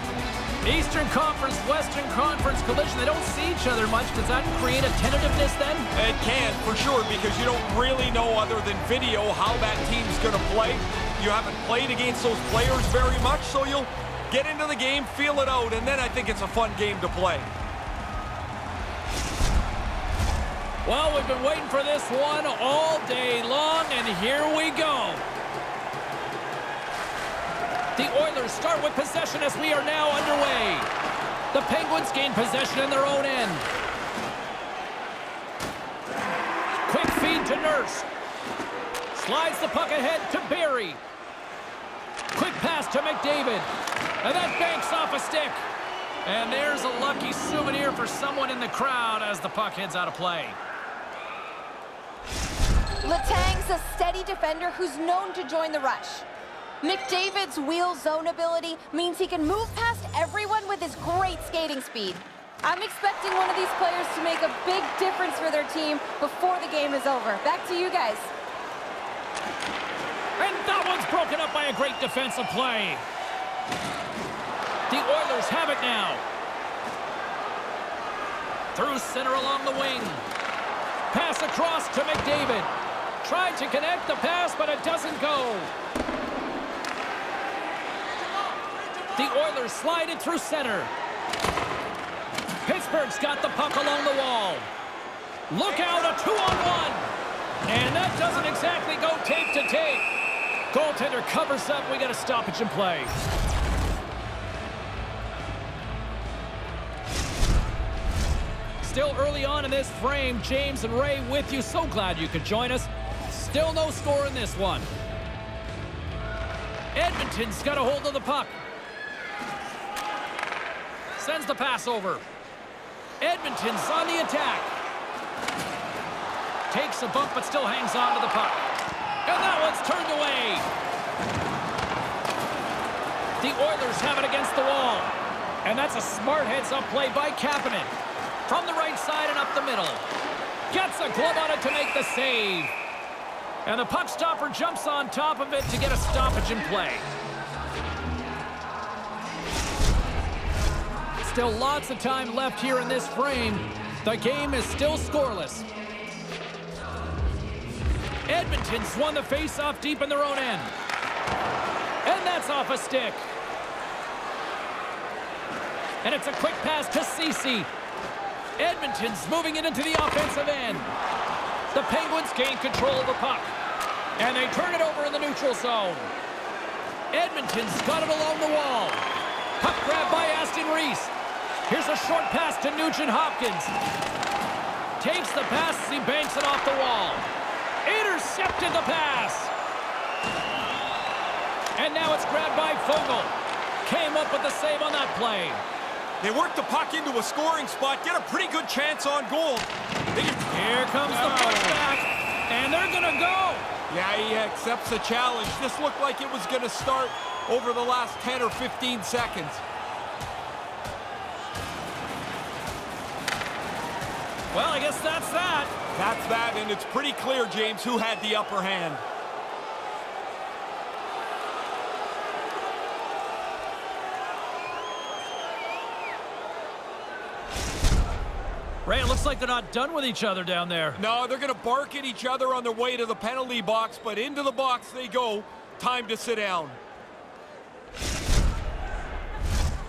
Eastern Conference, Western Conference collision. They don't see each other much. Does that create a tentativeness then? It can, for sure, because you don't really know other than video how that team's going to play. You haven't played against those players very much, so you'll get into the game, feel it out, and then I think it's a fun game to play. Well, we've been waiting for this one all day long, and here we go. The Oilers start with possession as we are now underway. The Penguins gain possession in their own end. Quick feed to Nurse. Slides the puck ahead to Barrie. Quick pass to McDavid. And that banks off a stick. And there's a lucky souvenir for someone in the crowd as the puck heads out of play. Letang's a steady defender who's known to join the rush. McDavid's wheel zone ability means he can move past everyone with his great skating speed. I'm expecting one of these players to make a big difference for their team before the game is over. Back to you guys. And that one's broken up by a great defensive play. The Oilers have it now. Through center along the wing. Pass across to McDavid. Tried to connect the pass, but it doesn't go. The Oilers slide it through center. Pittsburgh's got the puck along the wall. Look out, a two-on-one. And that doesn't exactly go tape to tape. Goaltender covers up. We got a stoppage in play. Still early on in this frame, James and Ray with you. So glad you could join us. Still no score in this one. Edmonton's got a hold of the puck. Sends the pass over. Edmonton's on the attack. Takes a bump but still hangs on to the puck. And that one's turned away. The Oilers have it against the wall. And that's a smart heads-up play by Kapanen. From the right side and up the middle. Gets a glove on it to make the save. And the puck stopper jumps on top of it to get a stoppage in play. Still lots of time left here in this frame. The game is still scoreless. Edmonton's won the face-off deep in their own end. And that's off a stick. And it's a quick pass to Ceci. Edmonton's moving it into the offensive end. The Penguins gain control of the puck. And they turn it over in the neutral zone. Edmonton's got it along the wall. Puck grab by Aston Reese. Here's a short pass to Nugent Hopkins. Takes the pass as he banks it off the wall. Intercepted the pass. And now it's grabbed by Foegele. Came up with the save on that play. They work the puck into a scoring spot, get a pretty good chance on goal. Here comes the pushback, and they're going to go. Yeah, he accepts the challenge. This looked like it was going to start over the last 10 or 15 seconds. Well, I guess that's that. That's that, and it's pretty clear, James, who had the upper hand. Ray, it looks like they're not done with each other down there. No, they're going to bark at each other on their way to the penalty box, but into the box they go. Time to sit down.